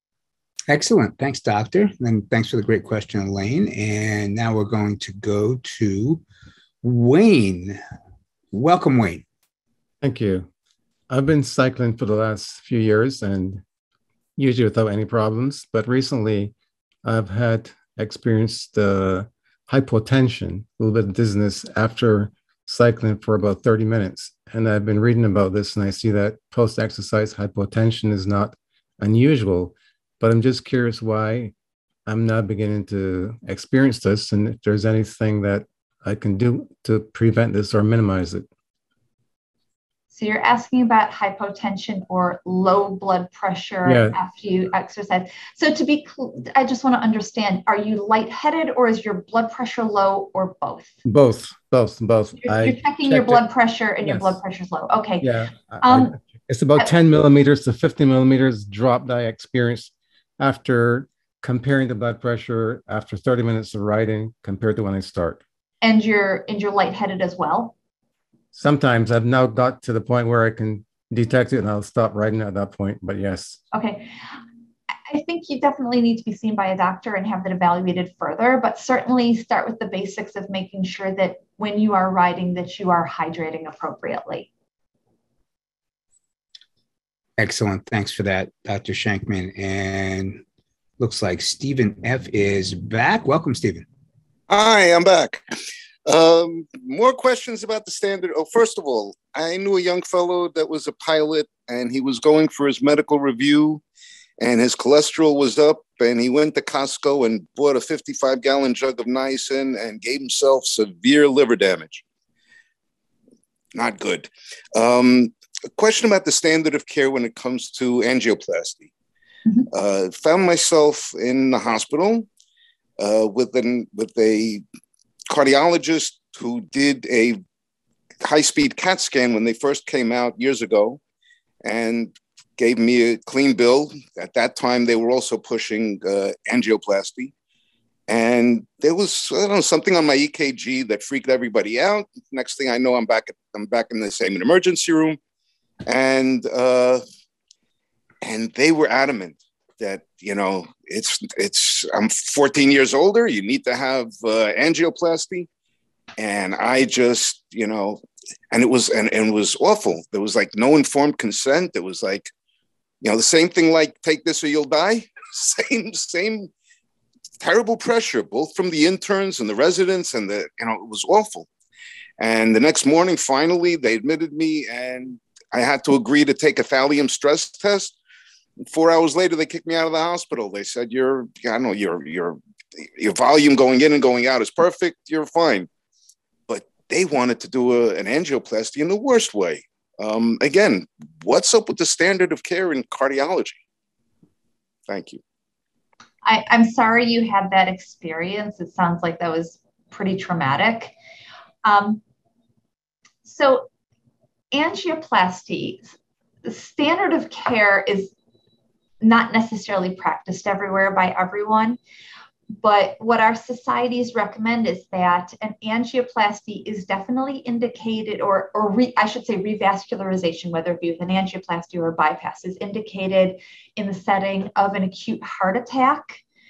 Excellent. Thanks, Doctor. And thanks for the great question, Elaine. And now we're going to go to Wayne. Welcome, Wayne. Thank you. I've been cycling for the last few years and usually without any problems. But recently, I've had experienced uh, hypotension, a little bit of dizziness after cycling for about 30 minutes. And I've been reading about this and I see that post exercise hypotension is not unusual. But I'm just curious why I'm now beginning to experience this and if there's anything that I can do to prevent this or minimize it. So you're asking about hypotension or low blood pressure yeah. after you exercise. So to be, cl- I just want to understand: Are you lightheaded, or is your blood pressure low, or both? Both, both, both. You're, you're checking your blood it. pressure, and yes. your blood pressure's low. Okay. Yeah. Um, I, it's about 10 millimeters to 50 millimeters drop that I experienced after comparing the blood pressure after 30 minutes of riding compared to when I start. And you're and you're lightheaded as well sometimes I've now got to the point where I can detect it and I'll stop writing at that point. But yes. Okay. I think you definitely need to be seen by a doctor and have that evaluated further, but certainly start with the basics of making sure that when you are riding that you are hydrating appropriately. Excellent. Thanks for that, Dr. Shenkman. And looks like Stephen F is back. Welcome, Stephen. Hi, I'm back. Um, more questions about the standard. Oh, first of all, I knew a young fellow that was a pilot and he was going for his medical review and his cholesterol was up and he went to Costco and bought a 55 gallon jug of niacin and gave himself severe liver damage. Not good. Um, a question about the standard of care when it comes to angioplasty. Mm-hmm. Uh, found myself in the hospital uh, with an with a cardiologist who did a high speed CAT scan when they first came out years ago and gave me a clean bill. At that time, they were also pushing uh, angioplasty. And there was I don't know something on my EKG that freaked everybody out. Next thing I know, I'm back. At, I'm back in the same emergency room, and uh, and they were adamant that you know it's it's I'm 14 years older. You need to have uh, angioplasty, and I just you know, and it was and, and it was awful. There was like no informed consent. It was like, you know, the same thing like take this or you'll die. same same terrible pressure, both from the interns and the residents, and the you know it was awful. And the next morning, finally, they admitted me, and I had to agree to take a thallium stress test Four hours later, they kicked me out of the hospital. They said, "You're, I don't know, your your your volume going in and going out is perfect. You're fine." But they wanted to do a, an angioplasty in the worst way. Um, again, what's up with the standard of care in cardiology? Thank you. I, I'm sorry you had that experience. It sounds like that was pretty traumatic. Um, so, angioplasty, the standard of care is not necessarily practiced everywhere by everyone. But what our societies recommend is that an angioplasty is definitely indicated, or, or re, I should say, revascularization, whether it be with an angioplasty or a bypass, is indicated in the setting of an acute heart attack